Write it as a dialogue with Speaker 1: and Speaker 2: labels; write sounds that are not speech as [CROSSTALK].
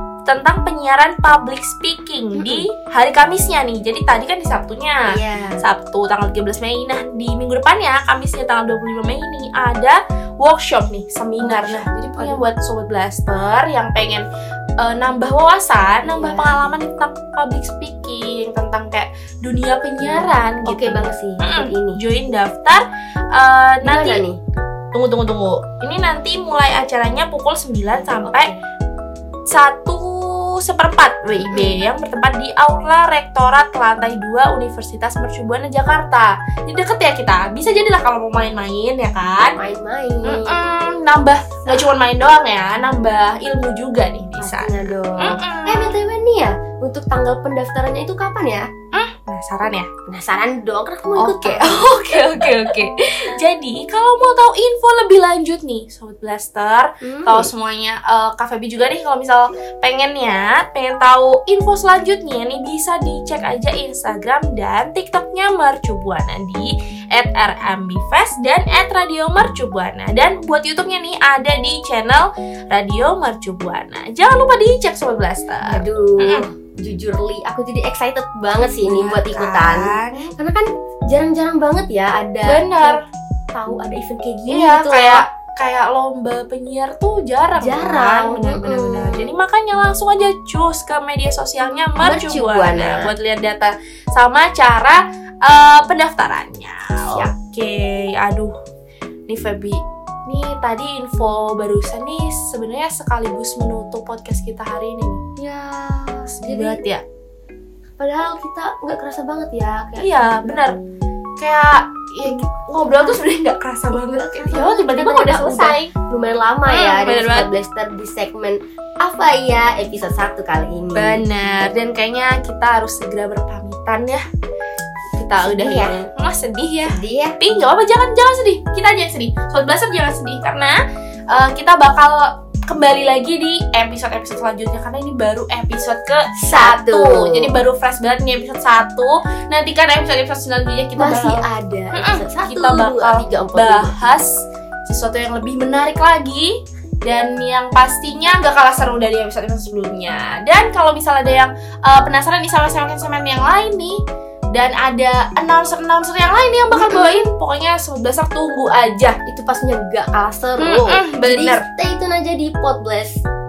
Speaker 1: tentang penyiaran public speaking di hari Kamisnya nih. Jadi tadi kan di Sabtunya.
Speaker 2: Iya.
Speaker 1: Sabtu tanggal 13 Mei. Nah, di minggu depannya Kamisnya tanggal 25 Mei ini ada workshop nih, seminar. Nah, jadi punya buat sobat blaster yang pengen eh, nambah wawasan, nambah
Speaker 2: Iya.
Speaker 1: pengalaman tentang public speaking, tentang kayak dunia penyiaran
Speaker 2: Oke
Speaker 1: gitu.
Speaker 2: banget sih
Speaker 1: Mm-mm.
Speaker 2: event ini.
Speaker 1: Join daftar eh,
Speaker 2: Di
Speaker 1: nanti
Speaker 2: mana nih?
Speaker 1: Tunggu tunggu tunggu. Ini nanti mulai acaranya pukul 9 sampai satu seperempat WIB yang bertempat di aula rektorat lantai 2 Universitas Mercubuana Jakarta. Ini deket ya kita. Bisa jadilah kalau mau main-main ya kan.
Speaker 2: Main-main.
Speaker 1: Mm-mm, nambah nggak cuma main doang ya, nambah ilmu juga nih bisa.
Speaker 2: Pastinya dong. Eh
Speaker 1: Mm-mm.
Speaker 2: btw nih ya, untuk tanggal pendaftarannya itu kapan ya?
Speaker 1: Penasaran ya?
Speaker 2: Penasaran dong, karena aku mau ikut.
Speaker 1: Oke, [LAUGHS] oke, oke, oke. Jadi kalau mau tahu info lebih lanjut nih, Sobat Blaster,
Speaker 2: Hmm.
Speaker 1: kalau semuanya eh Kak Feby juga nih kalau misal pengen ya pengen tahu info selanjutnya nih bisa dicek aja Instagram dan TikToknya Mercubuana di @rmbfest dan @radiomercubuana dan buat YouTube-nya nih ada di channel Radio Mercubuana. Jangan lupa dicek Sobat Blaster.
Speaker 2: Aduh,
Speaker 1: Mm-mm.
Speaker 2: jujur Li, aku jadi excited banget sih ini
Speaker 1: Iya
Speaker 2: buat ikutan.
Speaker 1: kan?
Speaker 2: Karena kan jarang-jarang banget ya ada
Speaker 1: Bener.
Speaker 2: yang tahu ada event kayak gini
Speaker 1: Iya,
Speaker 2: gitu loh.
Speaker 1: kayak kayak lomba penyiar tuh jarang.
Speaker 2: Jarang,
Speaker 1: kan? benar-benar.
Speaker 2: mm-mm.
Speaker 1: benar. Jadi makanya langsung aja cus ke media sosialnya
Speaker 2: Mercu Buana.
Speaker 1: Mercubuana buat lihat data sama cara eh, pendaftarannya.
Speaker 2: Siap.
Speaker 1: Oke, aduh, nih Feby. Nih tadi info barusan nih sebenarnya sekaligus menutup podcast kita hari ini. nih.
Speaker 2: Ya,
Speaker 1: Sedih
Speaker 2: jadi
Speaker 1: banget ya.
Speaker 2: padahal kita nggak kerasa banget ya kayak
Speaker 1: Iya, benar. Kayak ya, ngobrol tuh sebenarnya nggak kerasa banget. Ya, tiba-tiba udah selesai.
Speaker 2: lumayan lama
Speaker 1: Hmm,
Speaker 2: ya dari
Speaker 1: bener banget.
Speaker 2: Sobat Blaster di segmen apa ya episode 1 kali ini.
Speaker 1: Benar, dan kayaknya kita harus segera berpamitan ya. Kita udah
Speaker 2: Sedih ya?
Speaker 1: ya. Nggak sedih ya.
Speaker 2: Jadi ya,
Speaker 1: Tapi nggak apa-apa, jangan jangan sedih. Kita aja yang sedih. Sobat Blaster jangan sedih karena eh, kita bakal kembali lagi di episode-episode selanjutnya karena ini baru episode ke
Speaker 2: Satu.
Speaker 1: satu. Jadi baru fresh banget nih episode satu. Nantikan episode-episode selanjutnya kita
Speaker 2: masih
Speaker 1: bakal
Speaker 2: ada
Speaker 1: Mm-mm.
Speaker 2: episode 1,
Speaker 1: Kita bakal
Speaker 2: 2, 3, 4,
Speaker 1: bahas sesuatu yang lebih menarik lagi dan yang pastinya nggak kalah seru dari episode episode sebelumnya. Dan kalau misal ada yang eh, penasaran nih sama segmen-segmen yang lain nih dan ada announcer-announcer yang lain yang bakal bawain, pokoknya sobat besok tunggu aja.
Speaker 2: 5. Itu pastinya gak kalah Ah, seru.
Speaker 1: Mm-mm,
Speaker 2: Jadi
Speaker 1: bener.
Speaker 2: stay tune aja di Podblast